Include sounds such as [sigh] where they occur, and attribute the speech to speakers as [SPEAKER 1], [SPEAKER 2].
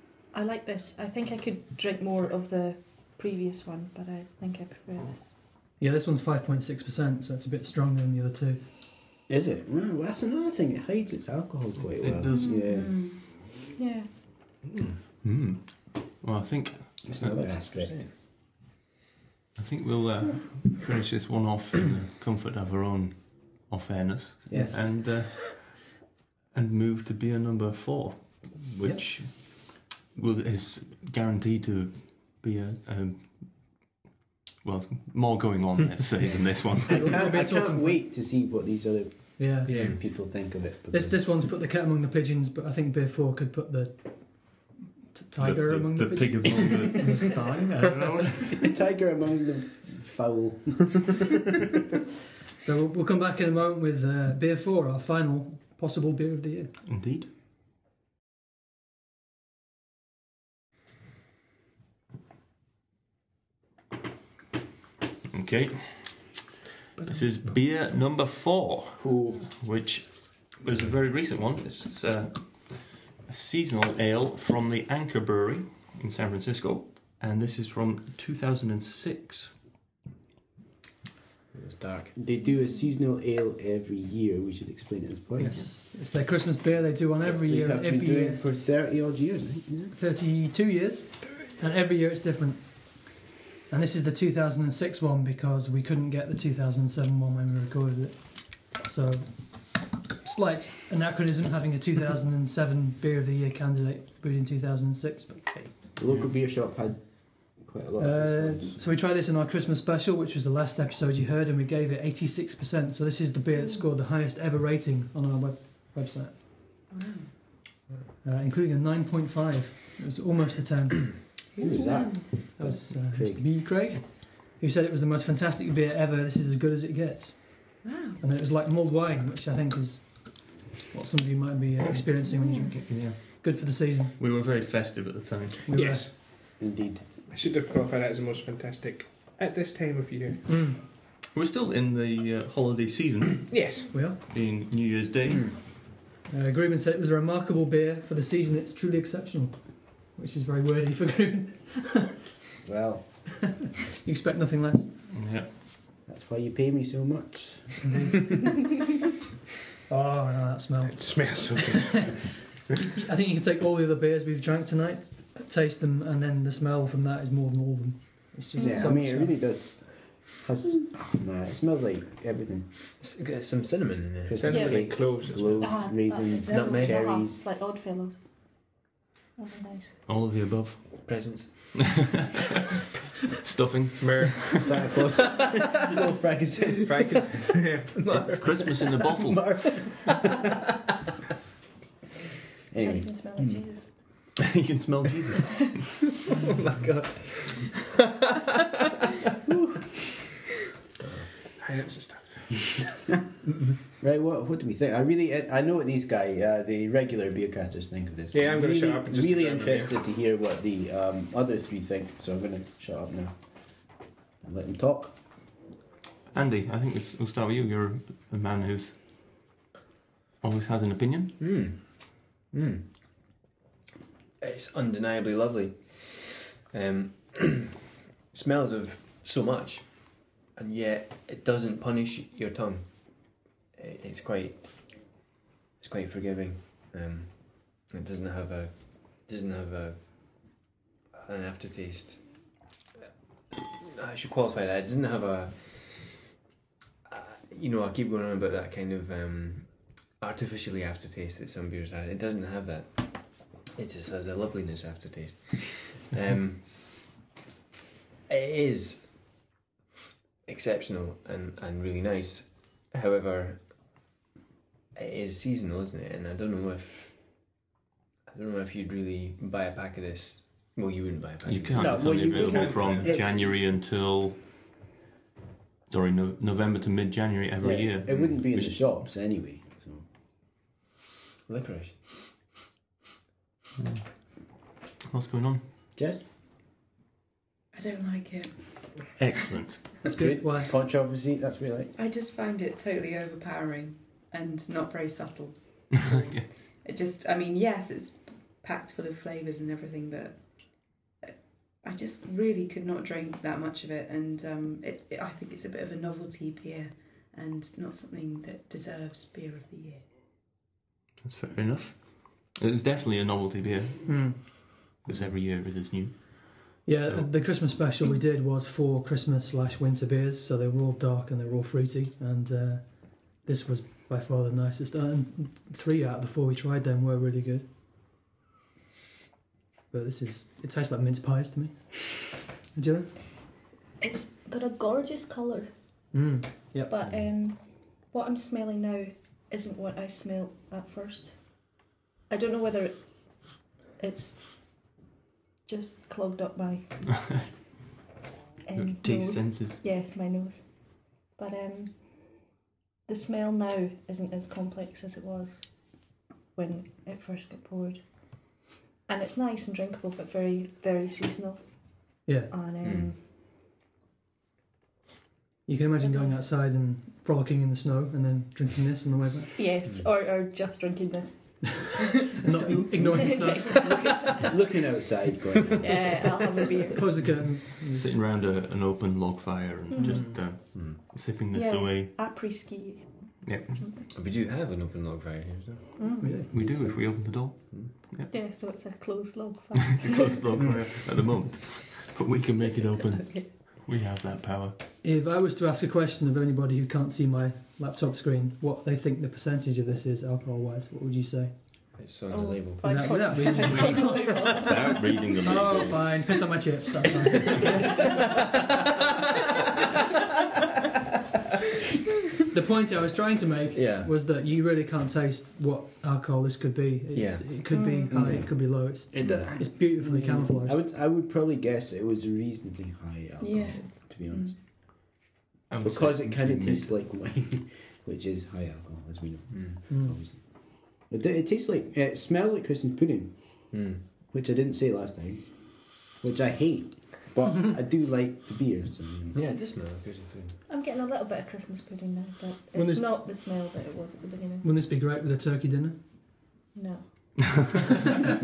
[SPEAKER 1] I like this. I think I could drink more of the previous one, but I think I prefer this.
[SPEAKER 2] Yeah, this one's 5.6%, so it's a bit stronger than the other two.
[SPEAKER 3] Is it? Well, that's another thing. It hides its alcohol quite
[SPEAKER 4] It
[SPEAKER 3] well.
[SPEAKER 4] does.
[SPEAKER 3] Yeah.
[SPEAKER 5] Mm.
[SPEAKER 1] Yeah.
[SPEAKER 4] Hmm. Well, I think
[SPEAKER 3] That's another
[SPEAKER 6] That's
[SPEAKER 3] aspect.
[SPEAKER 6] interesting.
[SPEAKER 4] I think we'll uh, finish this one off in the comfort of our own off airness.
[SPEAKER 3] Yes.
[SPEAKER 4] And uh, and move to beer number four, which will, is guaranteed to be a, um well more going on let's say than this
[SPEAKER 2] [laughs]
[SPEAKER 4] one.
[SPEAKER 3] I
[SPEAKER 2] We'll
[SPEAKER 3] can't,
[SPEAKER 2] be
[SPEAKER 3] I
[SPEAKER 2] talking-
[SPEAKER 3] can't wait to see what these other
[SPEAKER 2] Yeah.
[SPEAKER 6] Yeah.
[SPEAKER 3] people think of it.
[SPEAKER 2] This
[SPEAKER 3] because-
[SPEAKER 2] this one's put the cat among the pigeons, but I think beer four could put the t- tiger
[SPEAKER 4] the,
[SPEAKER 2] among the,
[SPEAKER 4] the
[SPEAKER 2] pigeons.
[SPEAKER 4] pig among the. [laughs]
[SPEAKER 2] Starling,
[SPEAKER 4] I
[SPEAKER 2] uh,
[SPEAKER 4] don't
[SPEAKER 2] [laughs]
[SPEAKER 4] know.
[SPEAKER 3] the tiger among the fowl.
[SPEAKER 2] So we'll- we'll come back in a moment with uh, beer four, our final possible beer of the year.
[SPEAKER 4] Indeed. Okay. This is beer number four, which was a very recent one. It's uh, a seasonal ale from the Anchor Brewery in San Francisco, and this is from 2006.
[SPEAKER 6] It was dark.
[SPEAKER 3] They do a seasonal ale every year. We should explain it as part
[SPEAKER 2] Yes, it's their Christmas beer they do one every
[SPEAKER 3] Oh, They
[SPEAKER 2] year.
[SPEAKER 3] have been
[SPEAKER 2] Every
[SPEAKER 3] doing
[SPEAKER 2] year,
[SPEAKER 3] it for 30 odd years, I think. isn't it?
[SPEAKER 2] thirty-two years, and every year it's different. And this is the 2006 one because we couldn't get the 2007 one when we recorded it. So, slight anachronism having a 2007 beer of the year candidate brewed in 2006, but hey,
[SPEAKER 3] The local beer shop had quite a lot. of
[SPEAKER 2] Uh,
[SPEAKER 3] these ones.
[SPEAKER 2] so we tried this in our Christmas special, which was the last episode you heard, and we gave it 86%. So this is the beer that scored the highest ever rating on our web- website,
[SPEAKER 5] Wow.
[SPEAKER 2] uh, including a 9.5. It was almost a 10.
[SPEAKER 3] Who was that?
[SPEAKER 2] That was uh,
[SPEAKER 3] Craig.
[SPEAKER 2] Mr. B. Craig, who said it was the most fantastic beer ever. This is as good as it gets.
[SPEAKER 5] Wow.
[SPEAKER 2] And then it was like mulled wine, which I think is what some of you might be uh, experiencing when you drink it.
[SPEAKER 4] Yeah.
[SPEAKER 2] Good for the season.
[SPEAKER 4] We were very festive at the time.
[SPEAKER 2] We were-
[SPEAKER 3] Indeed.
[SPEAKER 7] I should have qualified that as the most fantastic at this time of year.
[SPEAKER 2] Mm,
[SPEAKER 4] We're still in the uh, holiday season,
[SPEAKER 7] Yes.
[SPEAKER 2] we are.
[SPEAKER 4] being New Year's Day.
[SPEAKER 2] Uh, Grubin said it was a remarkable beer for the season. It's truly exceptional, which is very wordy for Grubin.
[SPEAKER 3] Well,
[SPEAKER 2] You expect nothing less.
[SPEAKER 4] Yeah.
[SPEAKER 3] that's why you pay me so much.
[SPEAKER 2] Oh, no, that smell.
[SPEAKER 7] It smells so good.
[SPEAKER 2] I think you can take all the other beers we've drank tonight, taste them, and then the smell from that is more than all of them. It's just
[SPEAKER 3] Yeah,
[SPEAKER 2] so
[SPEAKER 3] I mean,
[SPEAKER 2] much
[SPEAKER 3] it really does. Has, nah, it smells like everything.
[SPEAKER 6] Let's get some cinnamon in there.
[SPEAKER 3] Christmas
[SPEAKER 1] Yeah.
[SPEAKER 3] cake,
[SPEAKER 7] cloves.
[SPEAKER 3] gloves,
[SPEAKER 1] Ah, that's
[SPEAKER 3] raisins,
[SPEAKER 1] exactly
[SPEAKER 6] nutmeg.
[SPEAKER 1] what I have.
[SPEAKER 3] cherries.
[SPEAKER 1] It's like odd fellows. That'd be nice.
[SPEAKER 4] All of the above.
[SPEAKER 2] [laughs]
[SPEAKER 6] Presents.
[SPEAKER 4] [laughs] Stuffing.
[SPEAKER 6] Myrrh.
[SPEAKER 2] [laughs]
[SPEAKER 3] Santa Claus. [laughs] no frankincense.
[SPEAKER 4] It's Christmas in a bottle.
[SPEAKER 1] And
[SPEAKER 3] [laughs] Anyway, Mm.
[SPEAKER 1] you can smell like Jesus.
[SPEAKER 4] [laughs] you can smell Jesus.
[SPEAKER 2] Oh
[SPEAKER 3] [laughs]
[SPEAKER 7] High ups and stuff.
[SPEAKER 3] right? What what do we think? I really I know what these guy uh, the regular beer casters think of this.
[SPEAKER 7] Yeah, I'm gonna
[SPEAKER 3] really,
[SPEAKER 7] shut up and just
[SPEAKER 3] really
[SPEAKER 7] enjoy my beer.
[SPEAKER 3] interested to hear what the um, other three think. So I'm gonna shut up now and let them talk.
[SPEAKER 4] Andy, I think it's- we'll start with you. You're a man who's always has an opinion.
[SPEAKER 6] Mmm. Mmm. It's undeniably lovely. Um, [clears throat] smells of so much, and yet it doesn't punish your tongue. I- It's quite, it's quite forgiving. Um, it doesn't have a, doesn't have a, an aftertaste. I should qualify that. It doesn't have a. Uh, you know, I keep going on about that kind of um, artificially aftertaste that some beers had. It doesn't have that. It just has a loveliness aftertaste. um, [laughs] it is exceptional and, and really nice. However, it is seasonal, isn't it? And I don't know if I don't know if you'd really buy a pack of this. Well, you wouldn't buy a pack.
[SPEAKER 4] You
[SPEAKER 6] of
[SPEAKER 4] can't.
[SPEAKER 6] this.
[SPEAKER 3] No,
[SPEAKER 4] it's
[SPEAKER 3] well,
[SPEAKER 4] only
[SPEAKER 3] you- we
[SPEAKER 4] available
[SPEAKER 3] can't-
[SPEAKER 4] from
[SPEAKER 3] it's-
[SPEAKER 4] January until. Sorry, no, November to mid January every
[SPEAKER 3] Yeah,
[SPEAKER 4] year.
[SPEAKER 3] It wouldn't be in
[SPEAKER 4] We
[SPEAKER 3] the
[SPEAKER 4] should-
[SPEAKER 3] shops anyway. So
[SPEAKER 6] Licorice.
[SPEAKER 4] What's going on?
[SPEAKER 3] Jess,
[SPEAKER 5] I don't like it.
[SPEAKER 4] Excellent.
[SPEAKER 2] That's good. Why?
[SPEAKER 3] controversy. That's what we like.
[SPEAKER 5] I just find it totally overpowering and not very subtle.
[SPEAKER 4] [laughs] Yeah.
[SPEAKER 5] It just, I mean, yes, it's packed full of flavours and everything, but I just really could not drink that much of it. And um, it, it, I think it's a bit of a novelty beer and not something that deserves beer of the year.
[SPEAKER 4] That's fair enough. It's definitely a novelty beer
[SPEAKER 2] Mm.
[SPEAKER 4] because every year it is new.
[SPEAKER 2] Yeah,
[SPEAKER 4] So-
[SPEAKER 2] the Christmas special we did was for Christmas slash winter beers, so they were all dark and they were all fruity, and uh, this was by far the nicest. And three out of the four we tried then were really good. But this is it tastes like mince pies to me. [laughs] Dylan,
[SPEAKER 1] It's got a gorgeous colour,
[SPEAKER 2] mm. yep,
[SPEAKER 1] but um, what I'm smelling now isn't what I smelled at first. I don't know whether it, it's just clogged up my
[SPEAKER 4] [laughs] Your
[SPEAKER 1] um,
[SPEAKER 4] taste
[SPEAKER 1] nose.
[SPEAKER 4] senses.
[SPEAKER 1] Yes, my nose. But um, the smell now isn't as complex as it was when it first got poured. And it's nice and drinkable, but very, very seasonal.
[SPEAKER 2] yeah.
[SPEAKER 1] And um,
[SPEAKER 2] Hmm. You can imagine going outside and frolicking in the snow and then drinking this on the way back,
[SPEAKER 1] yes, or, or just drinking this.
[SPEAKER 2] not ignoring the snow.
[SPEAKER 3] Looking outside, [laughs] going.
[SPEAKER 1] [laughs]
[SPEAKER 4] [laughs]
[SPEAKER 1] yeah, I'll have a beer.
[SPEAKER 2] [laughs] Close the curtains.
[SPEAKER 4] Sitting around a, an open log fire and
[SPEAKER 2] Mhm.
[SPEAKER 3] Hmm.
[SPEAKER 4] just uh,
[SPEAKER 6] Mm.
[SPEAKER 4] sipping this
[SPEAKER 1] Yeah.
[SPEAKER 4] away.
[SPEAKER 1] Après ski.
[SPEAKER 6] We do have an open log fire here. So.
[SPEAKER 2] Mm. Yeah.
[SPEAKER 4] We do if we open the door.
[SPEAKER 1] Mm. Yeah, so it's a closed log fire.
[SPEAKER 4] It's a closed log fire [laughs] at the moment, but we can make it open.
[SPEAKER 1] [laughs] Okay.
[SPEAKER 4] We have that power.
[SPEAKER 2] If I was to ask a question of anybody who can't see my laptop screen, what they think the percentage of this is alcohol wise, what would you say?
[SPEAKER 6] It's on the label.
[SPEAKER 1] Oh, Five
[SPEAKER 2] Without,
[SPEAKER 1] point-
[SPEAKER 2] without reading the label.
[SPEAKER 8] Without
[SPEAKER 1] [laughs]
[SPEAKER 8] reading the
[SPEAKER 2] Oh,
[SPEAKER 8] label.
[SPEAKER 2] fine. Piss on my chips. That's [laughs] fine.
[SPEAKER 1] [laughs]
[SPEAKER 2] [laughs] the point I was trying to make
[SPEAKER 6] Yeah.
[SPEAKER 2] was that you really can't taste what alcohol this could be. It's, It could be high, it could be low. It's,
[SPEAKER 3] It does.
[SPEAKER 2] it's beautifully
[SPEAKER 3] I
[SPEAKER 2] camouflaged.
[SPEAKER 3] would I would probably guess it was reasonably high alcohol,
[SPEAKER 5] Yeah.
[SPEAKER 3] to be honest,
[SPEAKER 7] I'm
[SPEAKER 3] because it
[SPEAKER 7] certain
[SPEAKER 3] kind
[SPEAKER 7] you
[SPEAKER 3] of
[SPEAKER 7] made
[SPEAKER 3] tastes like wine, [laughs] which is high alcohol, as we know.
[SPEAKER 6] Mm.
[SPEAKER 2] Mm.
[SPEAKER 3] Obviously, it, it tastes like it smells like Christmas pudding,
[SPEAKER 6] Mm.
[SPEAKER 3] which I didn't say last time, which I hate, but I do like the beer. So you know.
[SPEAKER 6] Yeah, it does smell good. I think.
[SPEAKER 1] I'm getting a little bit of Christmas pudding now, but
[SPEAKER 2] When
[SPEAKER 1] it's
[SPEAKER 2] there's-
[SPEAKER 1] not the smell that it was at the beginning.
[SPEAKER 2] Wouldn't this be great with a turkey dinner?
[SPEAKER 1] No.
[SPEAKER 3] [laughs]